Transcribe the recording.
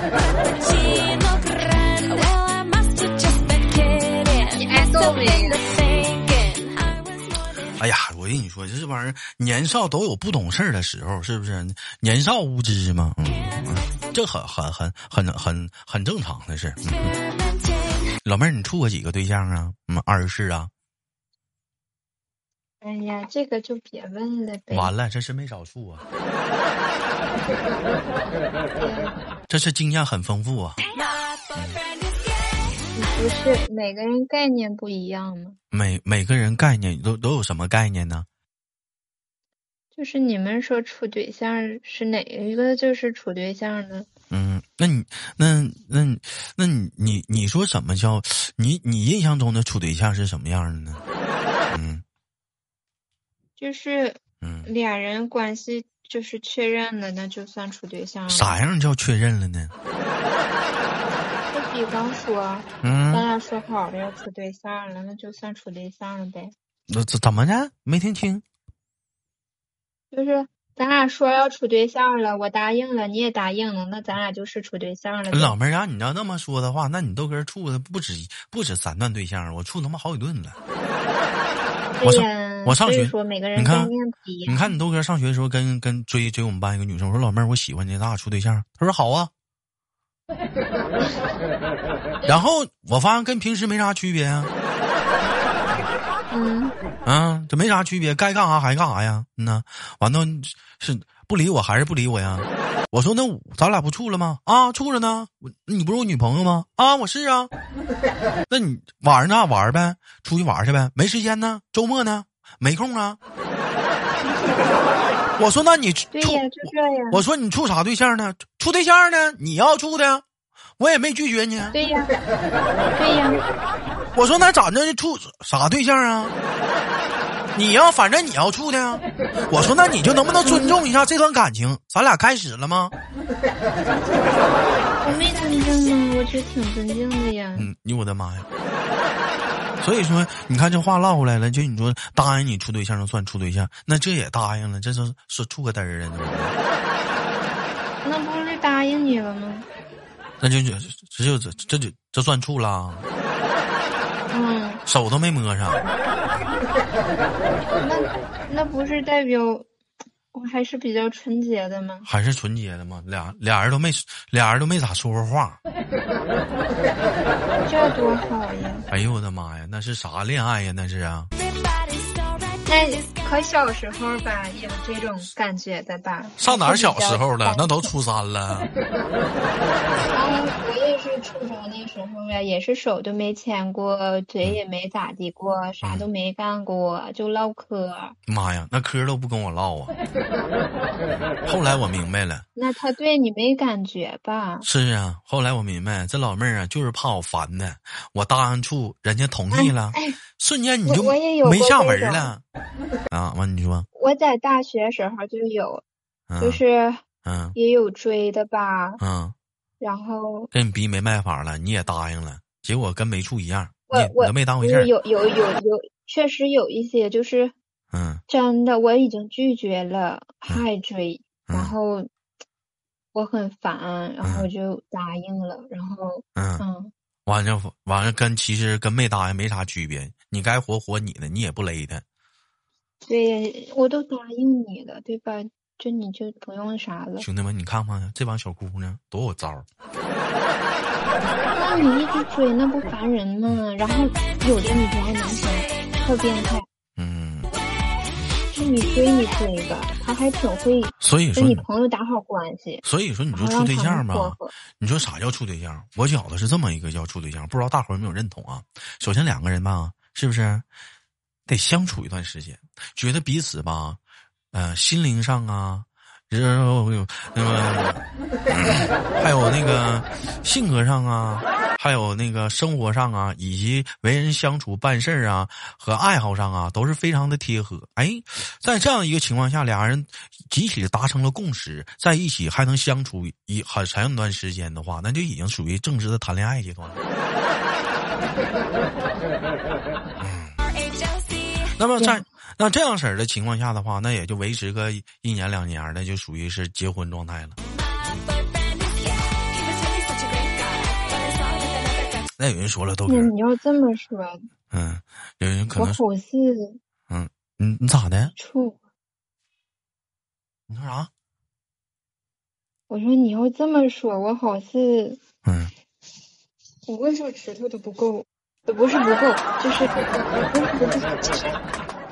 chino grande. Well, I must have just been kidding. Must have 哎 been the thinking. I was more than 哎呀，我跟你说，这玩意儿年少都有不懂事儿的时候，是不是？年少无知嘛，嗯，嗯这很很很很很很正常的事。嗯、 experimenting. 老妹儿，你处过几个对象啊？嗯，二十啊？哎呀，这个就别问了呗。完了，这是没少处啊， 这是经验很丰富啊。 My boyfriend is gay. 不是每个人概念不一样吗？每每个人概念都都有什么概念呢？就是你们说处对象是哪一个就是处对象呢？嗯，那你那那你那你你你说什么叫你你印象中的处对象是什么样的呢？嗯就是嗯，俩人关系就是确认了，那就算处对象了。啥样叫确认了呢？就比方说，咱嗯，俩说好了要处对象了，那就算处对象了呗。那怎怎么着？没听清。就是咱俩说要处对象了，我答应了，你也答应了，那咱俩就是处哎对象了呗。老妹儿啊，你要那么说的话，那你豆哥处的不止不止三段对象，我处他妈好几顿了。我对上呀，我上所以学说每个你人看嗯概念不一样。你看你豆哥上学的时候跟跟追追我们班一个女生，我说老妹儿我喜欢你，咱俩处对象。她说好 啊。然后我发现跟平时没啥区别啊，嗯，啊，这没啥区别，该干啥还干啥呀？嗯呐，完了是不理我还是不理我呀？我说那我咱俩不处了吗？啊，处了呢。我你不是我女朋友吗？啊，我是啊。那你玩儿呢？玩儿呗，出去玩儿去呗。没时间呢，周末呢，没空啊。我说那你处对呀，就这样。我说你处啥对象呢？处对象呢？你要处的，我也没拒绝你。啊对呀，对呀，我说那咋的？处啥对象啊？你要反正你要处的呀。我说那你就能不能尊重一下这段感情？咱俩开始了吗？我没尊敬吗？我觉得挺尊敬的呀。嗯，你我的妈呀！所以说，你看这话唠回来了，就你说答应你处对象就算处对象，那这也答应了，这是是处个嘚儿啊，那不是答应你了吗？那就这这就这这就这算处了，嗯，手都没摸上。那那不是代表我还是比较纯洁的吗？还是纯洁的嘛，俩俩人都没俩人都没咋说过话。这多好呀！哎呦我的妈呀，那是啥恋爱呀？那是啊，那可小时候吧，有这种感觉的吧？上哪儿小时候了？还是比较那都初三了。 哎，我也是初中那时候呀，也是手都没牵过，嘴也没咋地过，啥都没干过，就唠嗑。妈呀，那嗑都不跟我唠啊。后来我明白了，那他对你没感觉吧？是啊，后来我明白，这老妹儿啊，就是怕我烦的。我答应处，人家同意了，哎，瞬间你就我我也有过没下文这了。啊，完你说，我在大学时候就有，嗯、就是嗯也有追的吧，嗯，然后跟你逼没办法了，你也答应了，结果跟没处一样，我你也我你都没当回就事儿是。有有有有，确实有一些就是嗯真的我已经拒绝了，还追，然嗯后我很烦，然后嗯就答应了，然后嗯。嗯，完了，完了，跟其实跟没答应没啥区别。你该活活你的，你也不勒他。对，我都答应你了，对吧？这你就不用啥了，兄弟们，你看看这帮小姑娘多有招儿那你一直追，那不烦人吗？然后有的女生还男生特变态。嗯，是你追你追的，他还挺会所以说跟你你，朋友打好关系，所以说你然说后处让对他象们撮吧，合。你说啥叫处对象？我觉得是这么一个叫处对象，不知道大伙儿有没有认同啊？首先两个人吧，是不是得相处一段时间，觉得彼此吧，呃，心灵上啊，然后有那么、还有那个性格上啊，还有那个生活上啊，以及为人相处、办事儿啊和爱好上啊，都是非常的贴合。哎，在这样一个情况下，俩人集体达成了共识，在一起还能相处一很长一段时间的话，那就已经属于正式的谈恋爱阶段了。那么在那这样式儿的情况下的话，那也就维持个一一年两年儿的，就属于是结婚状态了。那有人说了，豆哥那，你要这么说，嗯，有人可我能说，好似嗯，你咋的？处，你说啥？我说你要这么说，我好似嗯，五个手指头都不够，呃不是不够，就是不是不够，